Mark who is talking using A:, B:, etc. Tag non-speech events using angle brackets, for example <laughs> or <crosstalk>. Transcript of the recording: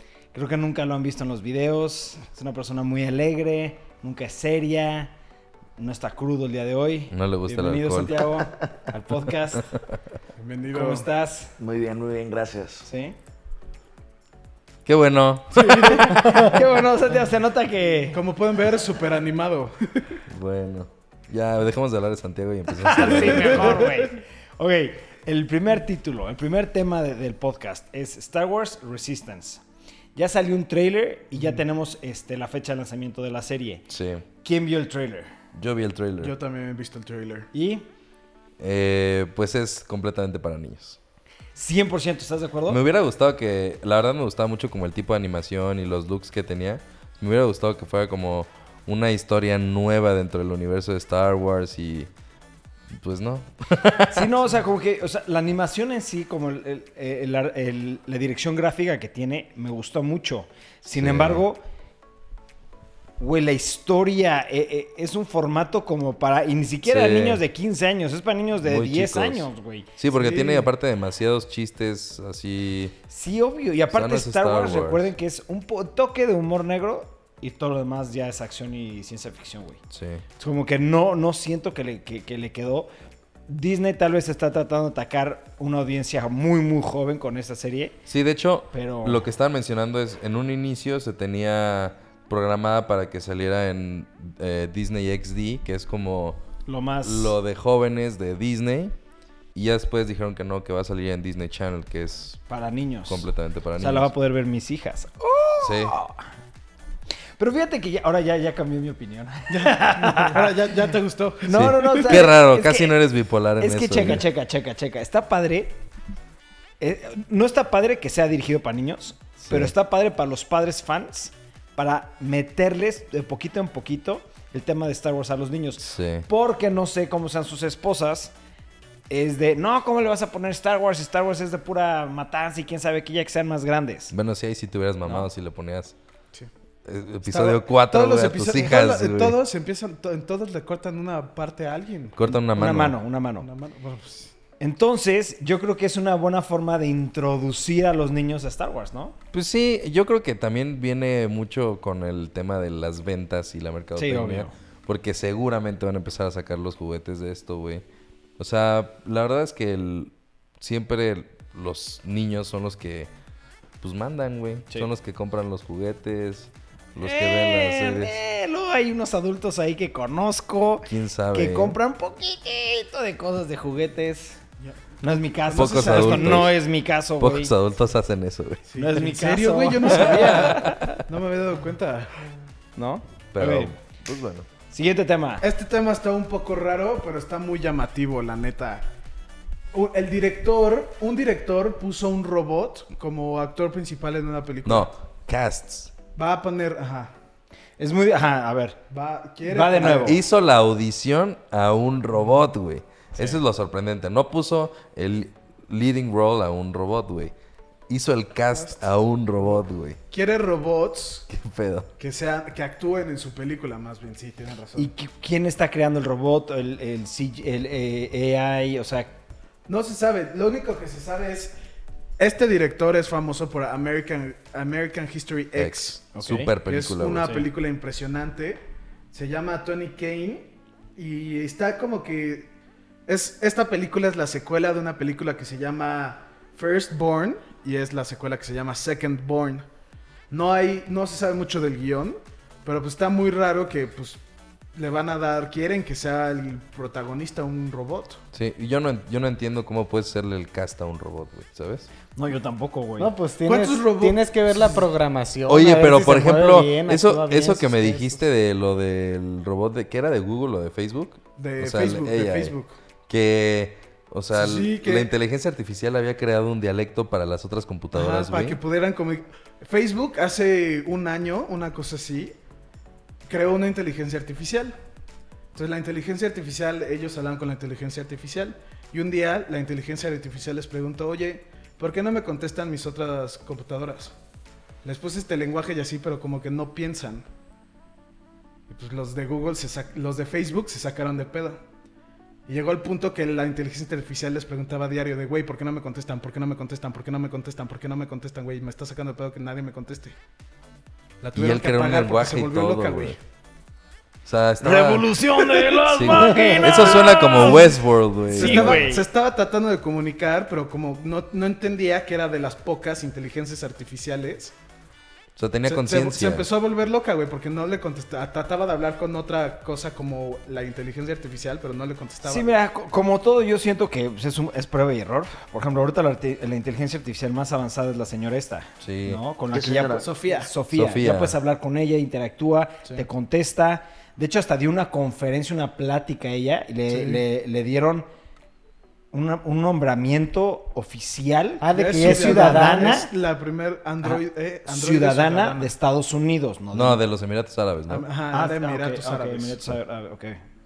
A: Creo que nunca lo han visto en los videos. Es una persona muy alegre, nunca es seria. No está crudo el día de hoy.
B: No le gusta el
A: Bienvenido,
B: alcohol.
A: Santiago,
B: <laughs>
A: al podcast.
C: Bienvenido.
A: ¿Cómo estás?
D: Muy bien, muy bien, gracias.
C: <laughs>
A: ¿Sí?
B: Qué bueno.
A: Qué bueno, Santiago. Se nota que...
C: Como pueden ver, súper animado.
B: Bueno. Ya, dejemos de hablar de Santiago y empezamos a <laughs> hablar.
A: Sí, mejor, güey. Ok, el primer título, el primer tema de- del podcast es Star Wars Resistance. Ya salió un trailer y ya tenemos este, la fecha de lanzamiento de la serie.
B: Sí.
A: ¿Quién vio el trailer?
B: Yo vi el trailer.
C: Yo también he visto el trailer.
A: Y
B: Eh, pues es completamente para niños.
A: 100%, ¿estás de acuerdo?
B: Me hubiera gustado que, la verdad me gustaba mucho como el tipo de animación y los looks que tenía. Me hubiera gustado que fuera como una historia nueva dentro del universo de Star Wars y pues no.
A: Sí, no, o sea, como que o sea, la animación en sí, como el- el- el- el- el- la dirección gráfica que tiene, me gustó mucho. Sin
B: Sí.
A: embargo, güey, la historia eh, eh, es un formato como para, y ni siquiera
B: Sí.
A: niños de 15 años, es para niños de
B: Muy
A: 10
B: chicos.
A: años, güey.
B: Sí, porque
C: Sí.
B: tiene aparte demasiados chistes así.
A: Sí, obvio. Y aparte
B: no es
A: Star,
B: Star
A: Wars,
B: Wars.
A: recuerden que es un po- toque de humor negro y todo lo demás ya es acción y ciencia ficción, güey.
B: Sí.
A: Es como que no, no siento que le, que- que le quedó. Disney tal vez está tratando de atacar una audiencia muy, muy joven con esta serie.
B: Sí, de hecho,
A: Pero-
B: lo que estaban mencionando es, en un inicio se tenía programada para que saliera en eh, Disney XD, que es como
A: Lo más...
B: lo de jóvenes de Disney. Y ya después dijeron que no, que va a salir en Disney Channel, que es
A: Para niños.
B: completamente para
A: o
B: niños.
A: sea, la va a poder ver mis hijas.
B: Sí.
A: Pero fíjate que ya- ahora ya, ya cambió mi opinión.
C: <laughs> Ahora, ya, ya te gustó.
A: No,
B: Sí.
A: no, no. o sea,
B: Qué raro,
A: es
B: casi
A: que-
B: no eres bipolar en
A: Es
B: eso.
A: que checa,
B: güey.
A: checa, checa, checa. Está padre. eh, no está padre que sea dirigido para niños,
B: Sí.
A: pero está padre para los padres fans, para meterles de poquito en poquito el tema de Star Wars a los niños.
B: Sí.
A: Porque no sé cómo sean sus esposas. Es de, no, ¿cómo le vas a poner Star Wars? Star Wars es de pura matanza y quién sabe que ya que sean más grandes.
B: Bueno, sí, ahí sí te hubieras mamado si le ponías
C: Sí.
B: eh, episodio 4 güey, a tus
C: episodios-
B: hijas.
C: todos-
B: güey.
C: todos empiezan, to- en todos le cortan una parte a alguien.
B: Cortan una mano.
A: Una mano, una mano.
C: Una mano. Bueno, pues,
A: Entonces, yo creo que es una buena forma de introducir a los niños a Star Wars, ¿no?
B: Pues sí, yo creo que también viene mucho con el tema de las ventas y la mercadotecnia.
A: obvio.
B: porque seguramente van a empezar a sacar los juguetes de esto, güey. O sea, la verdad es que el- siempre el- los niños son los que pues mandan, güey.
A: Sí.
B: Son los que compran los juguetes, los que
A: Eh,
B: ven las series.
A: eh, luego hay unos adultos ahí que conozco
B: ¿Quién sabe?
A: que
B: eh?
A: compran poquitito de cosas de juguetes.
C: ya.
A: No es mi caso.
B: Pocos
A: Esto
B: adultos.
A: no es mi caso, güey.
B: Pocos adultos hacen eso, güey.
C: Sí.
A: No es
C: ¿En
A: mi
C: serio,
A: caso.
C: güey? Yo no <laughs> sabía. No me había dado cuenta.
A: ¿No?
B: Pero,
A: Ok.
B: pues bueno.
A: Siguiente tema.
C: Este tema está un poco raro, pero está muy llamativo, la neta. U- El director, un director puso un robot como actor principal en una película.
B: No, casts.
C: Va a poner, ajá.
A: Es muy. Ajá, a ver.
C: Va, quiere
A: Va de
C: poner-
A: nuevo.
B: Hizo la audición a un robot, güey. Eso es lo sorprendente. No puso el leading role a un robot, güey. Hizo el cast a un robot, güey. <laughs>
C: Quiere robots
B: Qué pedo.
C: que sean, que actúen en su película, más bien, sí, tienen razón.
A: ¿Y qui- quién está creando el robot? El, el, CG el, eh, AI. O sea,
C: No se sabe, lo único que se sabe es. Este director es famoso por American, American History X.
A: Ok.
B: Super
C: que es
B: película,
C: una
A: sí.
C: película impresionante. Se llama Tony Kane. Y está como que. Es, esta película es la secuela de una película que se llama Firstborn. Y es la secuela que se llama Secondborn. No hay. No se sabe mucho del guión. Pero pues está muy raro que pues. Le van a dar. Quieren que sea el protagonista un robot.
B: Sí, y yo no, en- yo no entiendo cómo puedes hacerle el cast a un robot, güey, ¿sabes?
A: no, yo tampoco, güey.
E: No, pues tienes,
C: ¿Cuántos robots?
E: tienes que ver la programación. a
B: Oye,
E: ver
B: pero
E: si
B: por
E: se mueve
B: ejemplo,
E: bien, actúa
B: eso,
E: bien
B: eso que
E: sus
B: me
E: gestos.
B: dijiste de lo del robot de que era de Google o de Facebook.
C: De
B: O sea, el
C: Facebook. de
B: AI,
C: Facebook.
B: Que, o sea,
C: Sí, sí,
B: l-
C: que-
B: la inteligencia artificial había creado un dialecto para las otras
C: Ajá,
B: computadoras,
C: para
B: güey.
C: que pudieran comer. Facebook hace un año, una cosa así, creó una inteligencia artificial. Entonces la inteligencia artificial, ellos hablan con la inteligencia artificial. Y un día la inteligencia artificial les preguntó, oye, ¿por qué no me contestan mis otras computadoras? Les puse este lenguaje y así, pero como que no piensan. Y pues los de Google, se sac- los de Facebook se sacaron de pedo. Y llegó al punto que la inteligencia artificial les preguntaba a diario de, güey, ¿por qué no me contestan? ¿Por qué no me contestan? ¿Por qué no me contestan? ¿Por qué no me contestan, güey? Me está sacando el pedo que nadie me conteste. La
B: Y
C: tuvieron
B: él creó un
C: apagar porque
B: lenguaje y todo, güey. O sea, estaba...
A: ¡Revolución de las
B: Sí, güey.
A: máquinas!
B: Eso suena como Westworld, güey.
C: Se,
A: Sí,
C: estaba,
A: güey.
C: se estaba tratando de comunicar, pero como no, no entendía que era de las pocas inteligencias artificiales,
B: O sea, tenía
C: se- se- Se,
B: conciencia.
C: empezó a volver loca, güey, porque no le contestaba. Trataba de hablar con otra cosa como la inteligencia artificial, pero no le contestaba.
A: Sí, mira, co- como todo, yo siento que pues, es, un- es prueba y error. Por ejemplo, ahorita la, arti- la inteligencia artificial más avanzada es la señora esta.
B: Sí.
A: ¿no? Con la
D: ¿Qué
A: que ya
D: señora?
A: pu-
C: Sofía.
A: Sofía.
B: Sofía.
A: Ya puedes hablar con ella, interactúa, te contesta. De hecho, hasta dio una conferencia, una plática a ella y le,
C: Sí.
A: le- le dieron una- un nombramiento oficial.
D: Ah, de
A: Es
D: que es
A: ciudadana.
C: Es la primer Android, eh,
A: Ajá,
C: androide
A: ciudadana,
C: ciudadana.
A: de Estados Unidos, ¿no?
B: No, de los Emiratos Árabes, ¿no?
C: Ajá, de
A: ok,
C: Emiratos
A: ok,
C: Árabes.
A: Emiratos Árabes, ah, ok.